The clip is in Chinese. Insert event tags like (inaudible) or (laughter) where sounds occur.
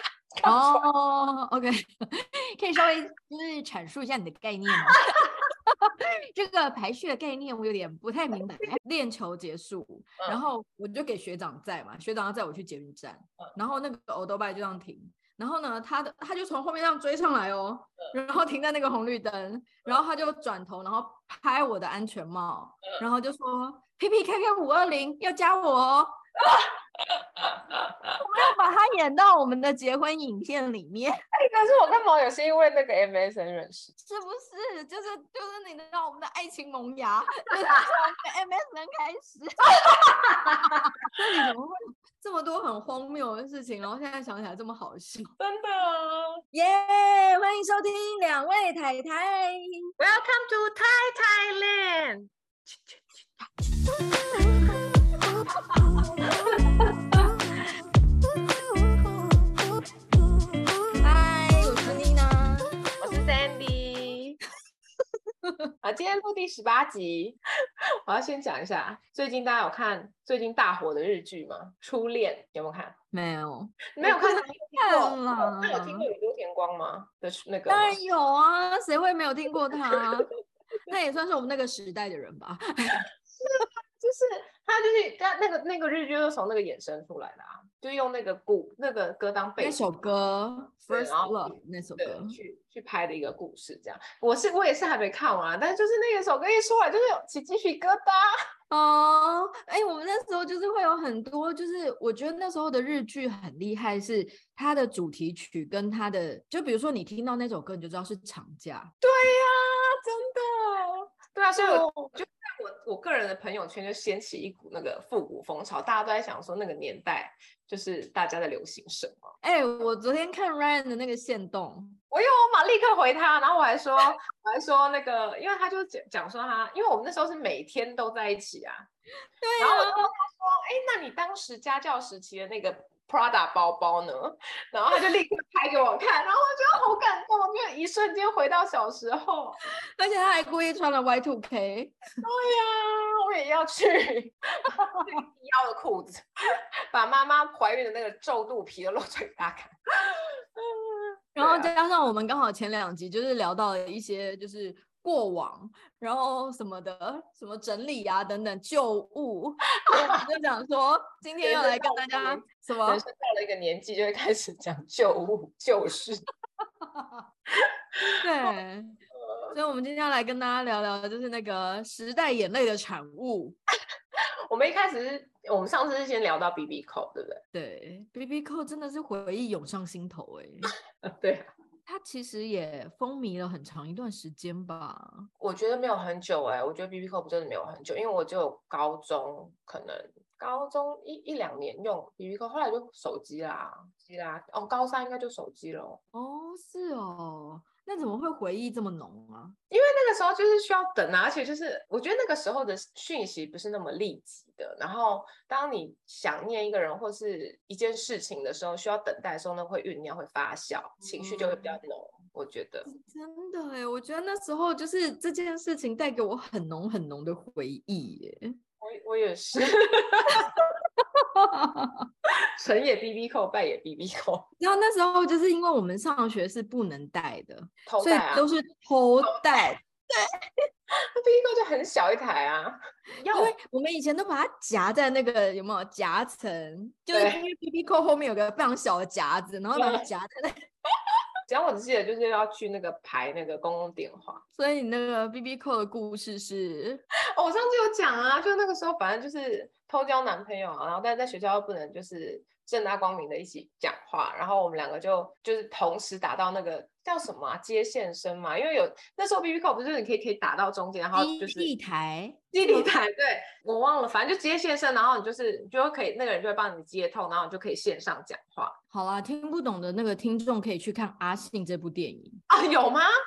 哦、o k (laughs) 可以稍微就是阐述一下你的概念吗？ (laughs) 这个排序的概念我有点不太明白。练球结束，然后我就给学长载嘛，学长要载我去捷运站，然后那个欧多拜就这样停，然后呢，他的他就从后面这样追上来哦， (laughs) 然后停在那个红绿灯，然后他就转头，然后拍我的安全帽，然后就说 “P P K K 五二零要加我哦”，我们要把它演到我们的结婚影片里面。哎，可是我跟毛友是因为那个 MSN 认识，是不是？就是就是你知道我们的爱情萌 (laughs) 芽，就是从 MSN 开始。 (laughs) 那你怎么会这么多很荒谬的事情，然后现在想起来这么好笑？真的啊。耶欢迎收听两位太太。 Welcome to Thai Thailand。嗨，我是妮娜。我是 (laughs) Sandy。啊，今天录第十八集，我要先讲一下，最近大家有看最近大火的日剧吗？《初恋》有没有看？没有，没有看，那你有听过看那有啦听过宇多田光吗？的那个当然有啊，谁会没有听过他？ (laughs) 那也算是我们那个时代的人吧。就是他就是他那个那个日剧就是从那个衍生出来的啊，就用那个鼓那个歌当背那景。首歌《对 First 然后 Love》那首歌对，，去去拍的一个故事，这样。我是我也是还没看完啊，但是就是那个首歌一出来，就是有起鸡皮疙瘩。哦，哎，我们那时候就是会有很多，就是我觉得那时候的日剧很厉害，是它的主题曲跟它的，就比如说你听到那首歌，你就知道是长假。对呀、真的。对啊，所以我就在我我个人的朋友圈就掀起一股那个复古风潮，大家都在想说那个年代就是大家在流行什么。哎，我昨天看 Ryan 的那个线动，我有嘛，立刻回他，然后我还说，我还说那个，因为他就讲讲说他，因为我们那时候是每天都在一起啊，对然后我就啊，问他说，哎，那你当时家教时期的那个 Prada 包包呢？然后他就立刻拍给我看，然后我觉得好感动，就一瞬间回到小时候。而且他还故意穿了 Y Two K，对呀、我也要 (laughs) 去腰的裤子，把妈妈怀孕的那个皱肚皮都露出来给大家看。然后对啊再加上我们刚好前两集就是聊到了一些就是过往，然后什么的，什么整理啊等等旧物， (laughs) 所以我们就想说今天人要生来跟道大理家什么人生到了一个年纪，就会开始讲旧物旧事。对，所以，我们今天要来跟大家聊聊，就是那个时代眼泪的产物。我们一开始是我们上次是先聊到 B B 扣，对不对？ (laughs) 对，B B 扣真的是回忆涌上心头哎、对啊， (laughs) 它其实也风靡了很长一段时间吧。我觉得没有很久哎、我觉得 B B 扣真的没有很久，因为我只有高中可能高中一一两年用 B B 扣，后来就手机啦，机啦，哦，高三应该就手机咯。哦，是哦，那怎么会回忆这么浓啊？因为那个时候就是需要等啊，而且就是我觉得那个时候的讯息不是那么立即的。然后当你想念一个人或是一件事情的时候，需要等待的时候呢，会酝酿，会发酵，情绪就会比较浓。我觉得，真的哎，我觉得那时候就是这件事情带给我很浓很浓的回忆耶。我我也 (laughs) 是，成也 B B 扣，败也 B B 扣，然后那时候就是因为我们上学是不能带的，头所以戴啊都是偷带， ，B B 扣就很小一台啊，要因为我们以前都把它夹在那个有没有夹层，就是对因为 B B 扣后面有个非常小的夹子，然后把它嗯夹在那，只要我只记得就是要去那个排那个公共电话，所以你那个 B B 扣的故事是，哦，我上次有讲啊，就那个时候反正就是偷交男朋友啊，然后但是在学校又不能就是正大光明的一起讲话，然后我们两个就就是同时打到那个叫什么、啊、接线生嘛，因为有那时候 B B 扣不是你可以可以打到中间，然后第就是一台，基地台，对我忘了，反正就接线生，然后你就是你就可以那个人就会帮你接通，然后你就可以线上讲话好啦，听不懂的那个听众可以去看《阿信》这部电影，啊，有吗？